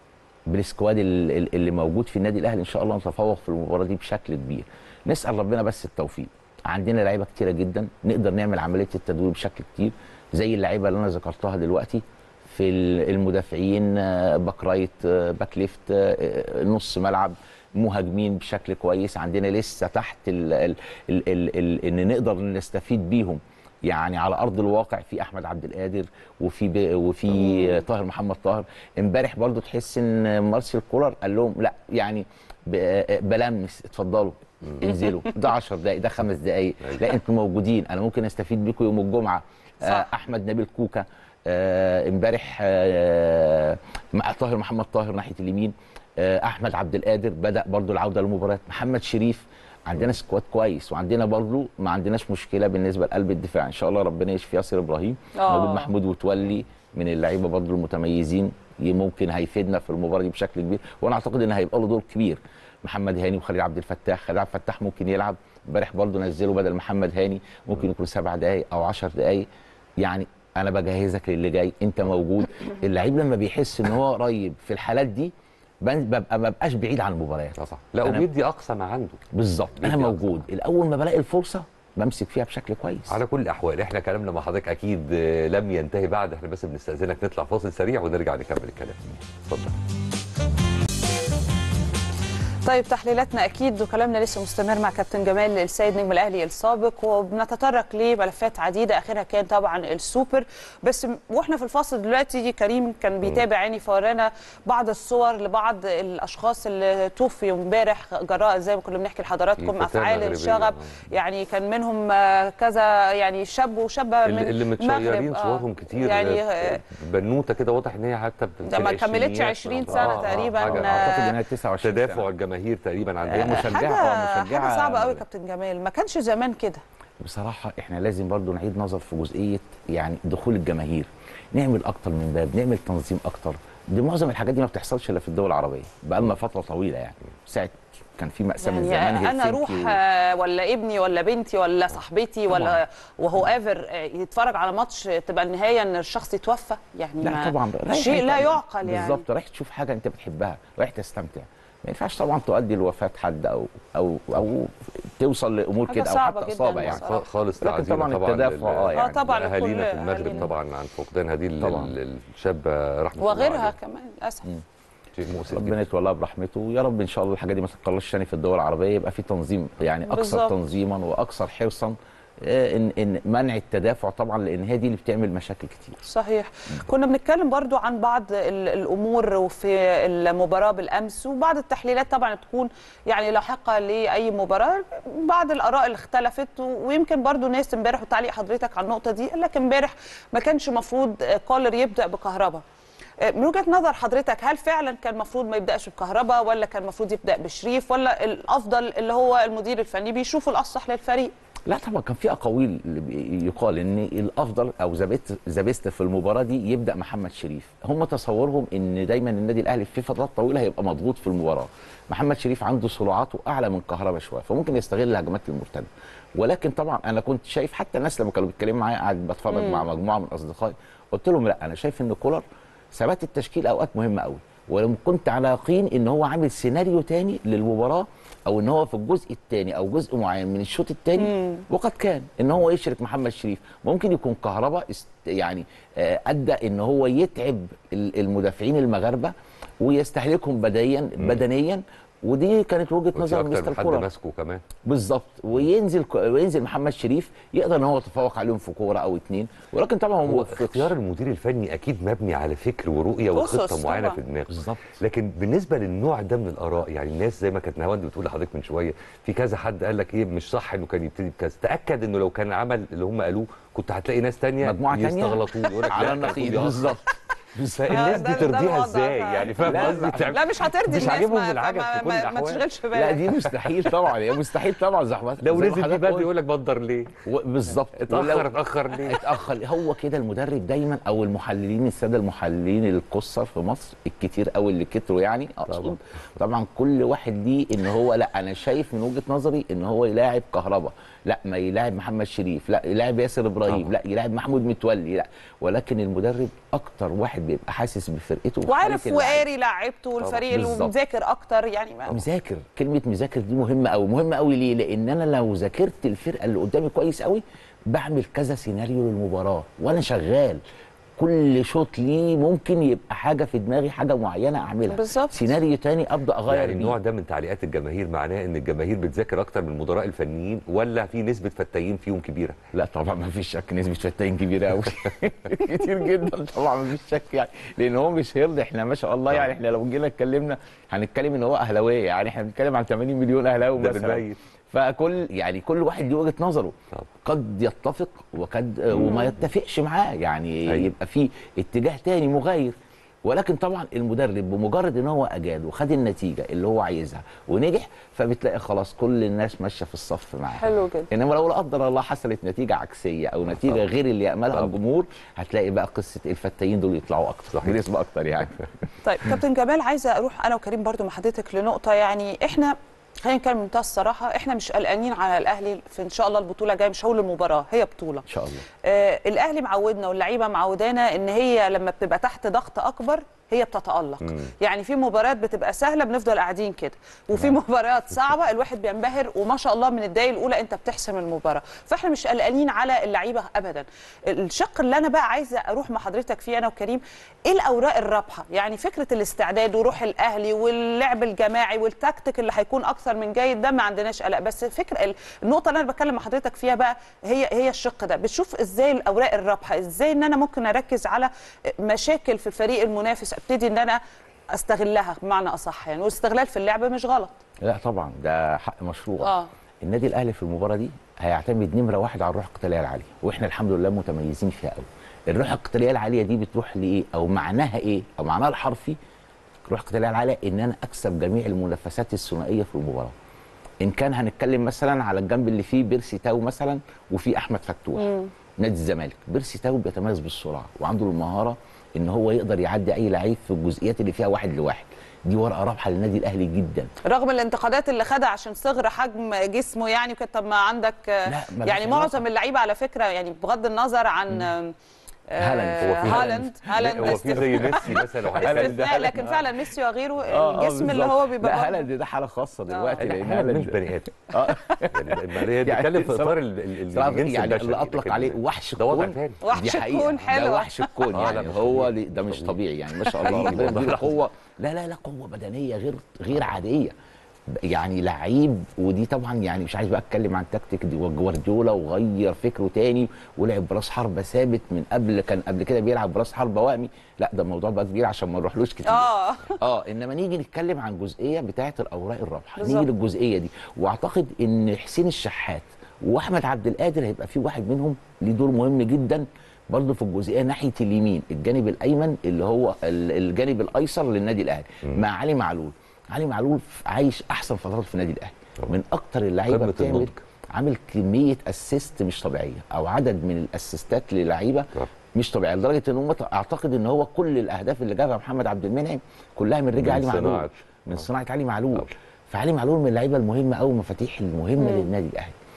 بالسكواد ال- ال- اللي موجود في النادي الأهلي إن شاء الله نتفوق في المباراة دي بشكل كبير نسأل ربنا بس التوفيق عندنا لعيبة كتيرة جدا نقدر نعمل عملية التدوير بشكل كتير زي اللعيبة اللي أنا ذكرتها دلوقتي في ال- المدافعين آه، باك رايت آه، باك ليفت آه، نص ملعب مهاجمين بشكل كويس عندنا لسه تحت ال ال ال ال ال إن نقدر نستفيد بيهم يعني على أرض الواقع في أحمد عبد القادر وفي. وفي طاهر محمد طاهر امبارح برضو تحس إن مارسيل كولر قال لهم لا يعني. بلمس اتفضلوا انزلوا. ده 10 دقائق ده خمس دقائق لا أنتوا موجودين. أنا ممكن أستفيد بيكم يوم الجمعة. صح. آه أحمد نبيل كوكا آه، امبارح آه مع طاهر محمد طاهر ناحية اليمين. أحمد عبد القادر بدأ برضو العودة للمباريات. محمد شريف عندنا سكواد كويس وعندنا برضو ما عندناش مشكلة بالنسبة لقلب الدفاع. إن شاء الله ربنا يشفي ياسر إبراهيم. موجود محمود وتولي من اللعيبة برضو المتميزين. ممكن هيفيدنا في المباراة دي بشكل كبير وأنا أعتقد إن هيبقى له دور كبير. محمد هاني وخالد عبد الفتاح. خالد عبد الفتاح ممكن يلعب. امبارح برضو نزله بدل محمد هاني. ممكن يكون سبع دقائق أو 10 دقائق يعني أنا بجهزك للي جاي. أنت موجود. اللعيب لما بيحس إن هو قريب في الحالات دي ببقى ما ببقاش بعيد عن المباريات. صح. لا وبيدي أقصى ما عنده. بالظبط. أنا موجود. الأول ما بلاقي الفرصة بمسك فيها بشكل كويس. على كل الأحوال. إحنا كلامنا مع حضرتك أكيد لم ينتهي بعد. إحنا بس بنستأذنك نطلع فاصل سريع ونرجع نكمل الكلام. اتفضل. طيب تحليلاتنا أكيد وكلامنا لسه مستمر مع كابتن جمال السيد نجم الأهلي السابق وبنتطرق لملفات عديدة آخرها كان طبعا السوبر بس وإحنا في الفاصل دلوقتي كريم كان بيتابع يعني فورانا بعض الصور لبعض الأشخاص اللي توفيوا امبارح جراء زي ما كنا بنحكي لحضراتكم أفعال. الشغب يعني كان منهم آه، كذا يعني شاب وشابة من اللي, متشيرين آه. صورهم كتير يعني آه، آه، بنوتة كده واضح إن هي حتى ما كملتش العشرينيات. 20 سنة آه، آه، تقريباً، آه، أعتقد إنها 29 تدافع سنة. الجماهير تقريبا عندها هي مشجعة حاجة آه مشجعة حاجة صعبة قوي كابتن جمال. ما كانش زمان كده. بصراحة إحنا لازم برضو نعيد نظر في جزئية يعني دخول الجماهير. نعمل أكتر من باب نعمل تنظيم أكتر. دي معظم الحاجات دي ما بتحصلش إلا في الدول العربية بقى لنا فترة طويلة يعني. ساعة كان في مأساة من زمان يعني أنا أروح و- آه، ولا ابني ولا بنتي ولا صاحبتي ولا وهو ايفر يتفرج على ماتش تبقى النهاية إن الشخص يتوفى. يعني لا ما طبعا شيء لا يعقل يعني. بالظبط رايح تشوف حاجة أنت بتحبها رايح تستمتع. ما ينفعش طبعا تؤدي لوفاة حد أو أو أو توصل لأمور كده أو صعبة حتى جداً إصابة يعني. خ- خالص لكن طبعا التدافع آه يعني آه طبعا لأهالينا كل في المغرب أهالينا. طبعا عن فقدان هذه الشابة رحمة الله وغيرها. كمان للأسف ربنا يتولى برحمته ويا رب إن شاء الله الحاجات دي ما تتكررش تاني في الدول العربية يبقى في تنظيم يعني أكثر. تنظيما وأكثر حرصا إن إن منع التدافع طبعا لأن هي دي اللي بتعمل مشاكل كتير. صحيح. كنا بنتكلم برضو عن بعض ال- الأمور وفي المباراة بالأمس وبعض التحليلات طبعا بتكون يعني لاحقة لأي مباراة. بعض الآراء اللي اختلفت ويمكن برضو ناس امبارح وتعليق حضرتك على النقطة دي قال لك امبارح ما كانش مفروض كولر يبدأ بكهرباء. من وجهة نظر حضرتك هل فعلا كان المفروض ما يبدأش بكهرباء ولا كان المفروض يبدأ بشريف ولا الأفضل اللي هو المدير الفني بيشوف الاصلح للفريق؟ لا طبعا كان في أقاويل يقال إن الأفضل أو ذا بيست- في المباراة دي يبدأ محمد شريف. هم تصورهم إن دايما النادي الأهلي في فترات طويلة هيبقى مضغوط في المباراة. محمد شريف عنده سرعاته أعلى من كهربا شوية فممكن يستغل الهجمات المرتدة. ولكن طبعا أنا كنت شايف حتى الناس لما كانوا بيتكلموا معايا قاعد بتفرج مع مجموعة من أصدقائي قلت لهم لا أنا شايف إن كولر ثبات التشكيل أوقات مهمة قوي ولو كنت على يقين إن هو عامل سيناريو تاني للمباراة أو إن هو في الجزء الثاني أو جزء معين من الشوط الثاني وقد كان إن هو يشرك محمد شريف. ممكن يكون كهربا است يعني آه، أدى إن هو يتعب ال- المدافعين المغاربة ويستهلكهم بدنيا بدنيا ودي كانت وجهة نظر مستر كولر ماسكه كمان. بالظبط. وينزل وينزل محمد شريف يقدر إن هو يتفوق عليهم في كورة أو اتنين. ولكن طبعا هو. اختيار المدير الفني أكيد مبني على فكر ورؤية وخطة معينة. في دماغه. بالظبط. لكن بالنسبة للنوع ده من الآراء يعني الناس زي ما كانت نهاوند بتقول لحضرتك من شوية في كذا حد قال لك إيه مش صح إنه كان يبتدي بكذا. تأكد إنه لو كان عمل اللي هم قالوه كنت هتلاقي ناس تانية مجموعة تانية؟ يستغلطوه يقول لك على النقيض. بالظبط. فالناس ده- دي ده ترضيها إزاي. يعني فاهم قصدي؟ لا مش هترضي مش الناس عاجبهم ما- العجب ما- في كل ما- ما. تشغلش بالك. لا دي مستحيل طبعا هي مستحيل طبعا زحمات لو نزل دي بدري. يقول لك بدر ليه؟ بالظبط. اتأخر اتأخر ليه؟ اتأخر هو كده المدرب دايما أو المحللين السادة المحللين الكسر في مصر الكتير قوي اللي كتروا يعني أقصد. طبعا. طبعا كل واحد ليه إن هو لا أنا شايف من وجهة نظري إن هو يلاعب كهربا. لا ما يلاعب محمد شريف لا يلاعب ياسر إبراهيم طبعا. لا يلاعب محمود متولي لا ولكن المدرب أكتر واحد بيبقى حاسس بفرقته وعارف. وقاري لعيبته والفريق اللي بالظبط. مذاكر أكتر يعني ما مذاكر كلمة مذاكر دي مهمة قوي مهمة قوي ليه لأن أنا لو ذاكرت الفرقة اللي قدامي كويس قوي بعمل كذا سيناريو للمباراة وأنا شغال كل شوط ليه ممكن يبقى حاجة في دماغي حاجة معينة أعملها. بالظبط. سيناريو تاني أبدأ أغير يعني. النوع ده من تعليقات الجماهير معناه إن الجماهير بتذاكر أكتر من المدراء الفنيين ولا في نسبة فتاين فيهم كبيرة؟ لا طبعا ما فيش شك نسبة فتاين كبيرة قوي كتير جدا طبعا ما فيش شك يعني. لأن هو مش هيرضي. إحنا ما شاء الله يعني إحنا لو جينا اتكلمنا هنتكلم إن هو أهلاوية. يعني إحنا بنتكلم عن 80 مليون أهلاوي مثلا. فكل يعني كل واحد ليه وجهة نظره طبعا. قد يتفق وقد وما يتفقش معاه يعني أيوة. يبقى في اتجاه تاني مغاير ولكن طبعا المدرب بمجرد إن هو أجاد وخد النتيجة اللي هو عايزها ونجح فبتلاقي خلاص كل الناس ماشية في الصف معاه حلو جدا إنما لو لا قدر الله حصلت نتيجة عكسية أو نتيجة طبعا. غير اللي يأملها. الجمهور هتلاقي بقى قصة الفتاين دول يطلعوا أكتر. بنسبة أكتر يعني طيب كابتن جمال عايزة أروح أنا وكريم برضو مع حضرتك لنقطة يعني إحنا خلينا نتكلم بمنتهى الصراحه إحنا مش قلقانين على الأهلي في إن شاء الله البطولة جاية مش هقول المباراة هي بطولة. إن شاء الله. آه الأهلي معودنا واللعيبة معودانا إن هي لما بتبقى تحت ضغط أكبر هي بتتألق. مم. يعني في مباريات بتبقى سهلة بنفضل قاعدين كده. وفي مباريات صعبة الواحد بينبهر وما شاء الله من الدقايق الأولى أنت بتحسم المباراة. فإحنا مش قلقانين على اللعيبة ابدا. الشق اللي أنا بقى عايزة أروح مع حضرتك فيه أنا وكريم إيه الأوراق الرابحة؟ يعني فكرة الاستعداد وروح الأهلي واللعب الجماعي والتكتيك اللي هيكون أكثر من جيد ده ما عندناش قلق. بس فكرة النقطة اللي أنا بتكلم مع حضرتك فيها بقى هي هي الشق ده. بتشوف إزاي الأوراق الرابحة؟ إزاي إن أنا ممكن أركز على مشاكل في الفريق المنافس؟ ابتدي إن أنا أستغلها بمعنى أصح. يعني والاستغلال في اللعبه مش غلط. لا طبعا ده حق مشروع. آه. النادي الأهلي في المباراة دي هيعتمد نمرة واحد على الروح القتالية العالية وإحنا الحمد لله متميزين فيها قوي الروح القتالية العالية دي بتروح لإيه؟ أو معناها إيه؟ أو معناها الحرفي الروح القتالية العالية إن أنا أكسب جميع المنافسات الثنائية في المباراة. إن كان هنتكلم مثلا على الجنب اللي فيه بيرسي تاو مثلا وفي أحمد فتوح. نادي الزمالك بيرسي تاو بيتميز بالسرعة وعنده المهارة إن هو يقدر يعدي أي لعيب في الجزئيات اللي فيها واحد لواحد. دي ورقة رابحة للنادي الأهلي جدا. رغم الانتقادات اللي خدها عشان صغر حجم جسمه يعني وكده طب ما عندك يعني. معظم اللعيبة على فكرة يعني بغض النظر عن آه، هالاند. آه، هو في هالاند. هالاند. هو في زي ميسي مثلا استثناء لكن فعلا ميسي وغيره الجسم اللي هو بيبقى لا هالاند ده حالة خاصة دلوقتي لا، لأن هالاند مش هالاند بني آدم. آه. يعني هي بتتكلم في إطار ال- ال- صراحة الجنس يعني اللي أطلق عليه وحش ده وضع الكون تاني وحش. الكون حلو. ده وحش الكون آه، يعني. مش هو ده مش طبيعي. يعني. ما شاء الله. ربنا. قوه لا لا لا قوة بدنية غير غير عادية. يعني لعيب ودي طبعا يعني مش عايز بقى أتكلم عن تكتيك دي جوارديولا وغير فكره تاني ولعب براس حربة ثابت من قبل كان قبل كده بيلعب براس حربة وهمي. لا ده الموضوع بقى كبير عشان ما نروحلوش كتير. آه. آه إنما نيجي نتكلم عن جزئية بتاعه الأوراق الرابحة. نيجي للجزئية دي. وأعتقد إن حسين الشحات وأحمد عبد القادر هيبقى في واحد منهم ليه دور مهم جدا برضه في الجزئية ناحية اليمين الجانب الأيمن اللي هو ال- الجانب الأيسر للنادي الأهلي مع علي معلول. علي معلول عايش أحسن فترات في النادي الأهلي. من أكتر اللعيبة بتعمل النضج. عامل كمية اسيست مش طبيعية أو عدد من الاسيستات للعيبة. مش طبيعية لدرجة إن هم أعتقد إن هو كل الأهداف اللي جابها محمد عبد المنعم كلها من رجل من علي معلول صناعة. من صناعة علي معلول. فعلي معلول من اللعيبة المهمة قوي المفاتيح المهمة للنادي الأهلي